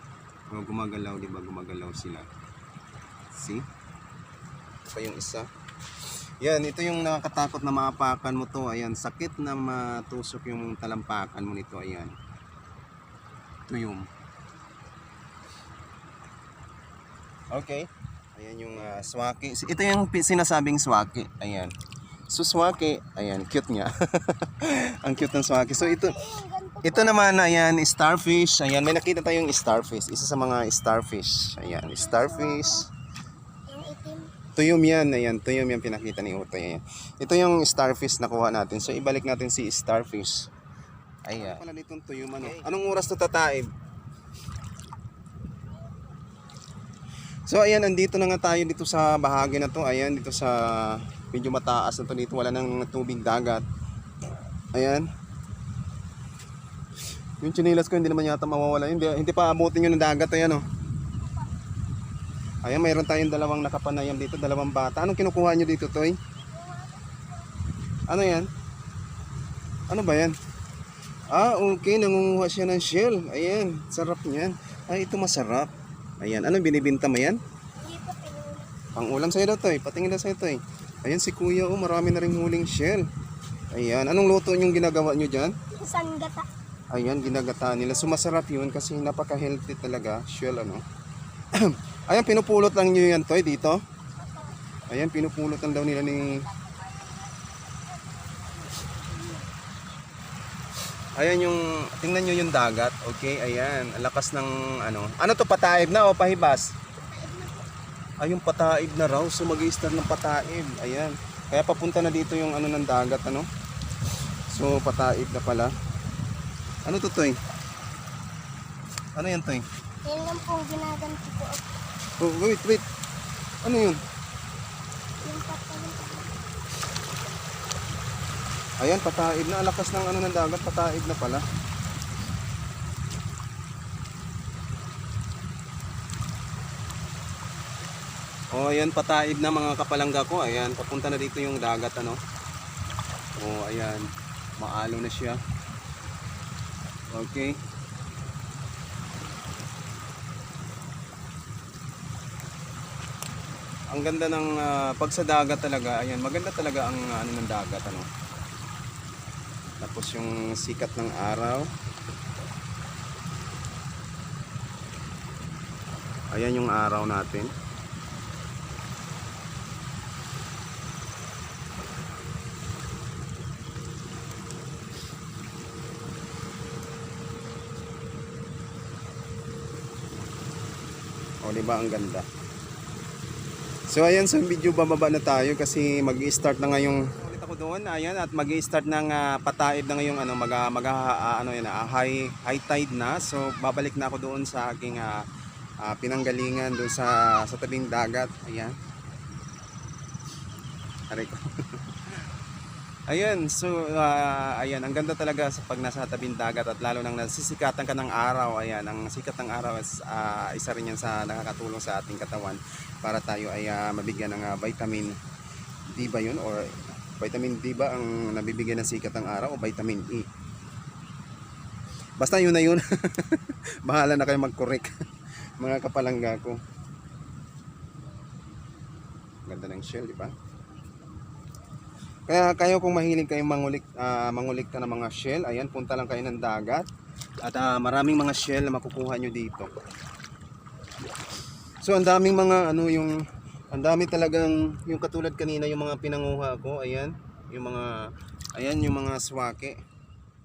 Oh, gumagalaw, di ba? Gumagalaw sila. See? Ito pa yung isa. Yan, ito yung nakakatakot na maapakan mo to. Ayan, sakit na matusok yung talampakan mo nito. Ayan. Tuyom. Okay. Ayan yung ah, swaki. Ito yung sinasabing swaki. Ayan. So swaki, ayan, cute niya. Ang cute ng swaki. So ito, ito naman, ayan, starfish. Ayan, may nakita tayong starfish. Isa sa mga starfish. Ayan, starfish. Tuyom yan, ayan, tuyom yan pinakita ni Utoy. Ayan. Ito yung starfish na kuha natin. So ibalik natin si starfish. Ayan. Pala nitong tuyom ano. Anong oras to tataib? So ayan, andito na nga tayo dito sa bahagi na to. Ayan, dito sa medyo mataas na to dito. Wala nang tubig dagat. Ayan. Yung chinilas ko hindi naman yata mawawala. Hindi, hindi pa abutin yun ng dagat. Ayan oh. Ayan, mayroon tayong dalawang nakapanayam dito, dalawang bata. Anong kinukuha nyo dito, Toy? Ano yan? Ano ba yan? Ah, okay. Nangunguha siya ng shell. Ayan, sarap niyan. Ay, ito masarap. Ayan, anong binibinta mo yan? Pang ulam sa'yo daw, Toy. Patingin daw sa'yo, Toy. Ayan, si Kuya, oh, marami na rin huling shell. Ayan, anong luto yung ginagawa nyo dyan? Sanggata. Ayan, ginagata nila. So, masarap yun kasi napaka-healthy talaga. Shell, ano. Ayan, pinupulot lang nyo yan, Toy, dito. Ayan, pinupulot lang daw nila ni... Ayan yung, tingnan nyo yung dagat, okay? Ayan, lakas ng ano. Ano to, pataib na o pahibas? Ay, yung pataib na raw. So, mag start ng pataib. Ayan. Kaya papunta na dito yung ano ng dagat, ano. So, pataib na pala. Ano to, Toy? Ano yan, Toy? Yan lang pong ginaganti ko. Oh, wait, wait. Ano yun? Yung patayin. Ayan, pataib na. Ang lakas ng ano ng dagat, pataib na pala. Oh, ayan, pataib na mga kapalangga ko. Ayan, papunta na dito yung dagat, ano. Oh, ayan. Maalo na siya. Okay. Ang ganda ng ah, pag sa dagat talaga, ayan, maganda talaga ang ano ng dagat, ano. Tapos yung sikat ng araw. Ayan yung araw natin. O, di ba? Ang ganda? So ayan sa video bababa na tayo kasi mag-start na ngayong ulit ako doon. Ayan at mag-start ng ah, pataib na ngayong ano mag mag ah, ano yan ah, high high tide na. So babalik na ako doon sa aking ah, ah, pinanggalingan doon sa sa tabing dagat. Ayan. Aray ko. Ayan, so ah, ayan, ang ganda talaga sa pag nasa tabing dagat at lalo nang nasisikatan ka ng araw, ayan, ang sikat ng araw is ah, isa rin yan sa nakakatulong sa ating katawan para tayo ay ah, mabigyan ng ah, vitamin D ba yun or vitamin D ba ang nabibigyan ng sikat ng araw o vitamin E? Basta yun na yun. Bahala na kayo mag-correct mga kapalangga ko. Ganda ng shell, di ba? Kaya kayo kung mahilig kayong mangulik, ah, mangulik ka ng mga shell, ayan, punta lang kayo ng dagat. At ah, maraming mga shell na makukuha nyo dito. So ang daming mga ano yung ang dami talagang yung katulad kanina yung mga pinanguha ko, ayan, yung mga ayan yung mga swake.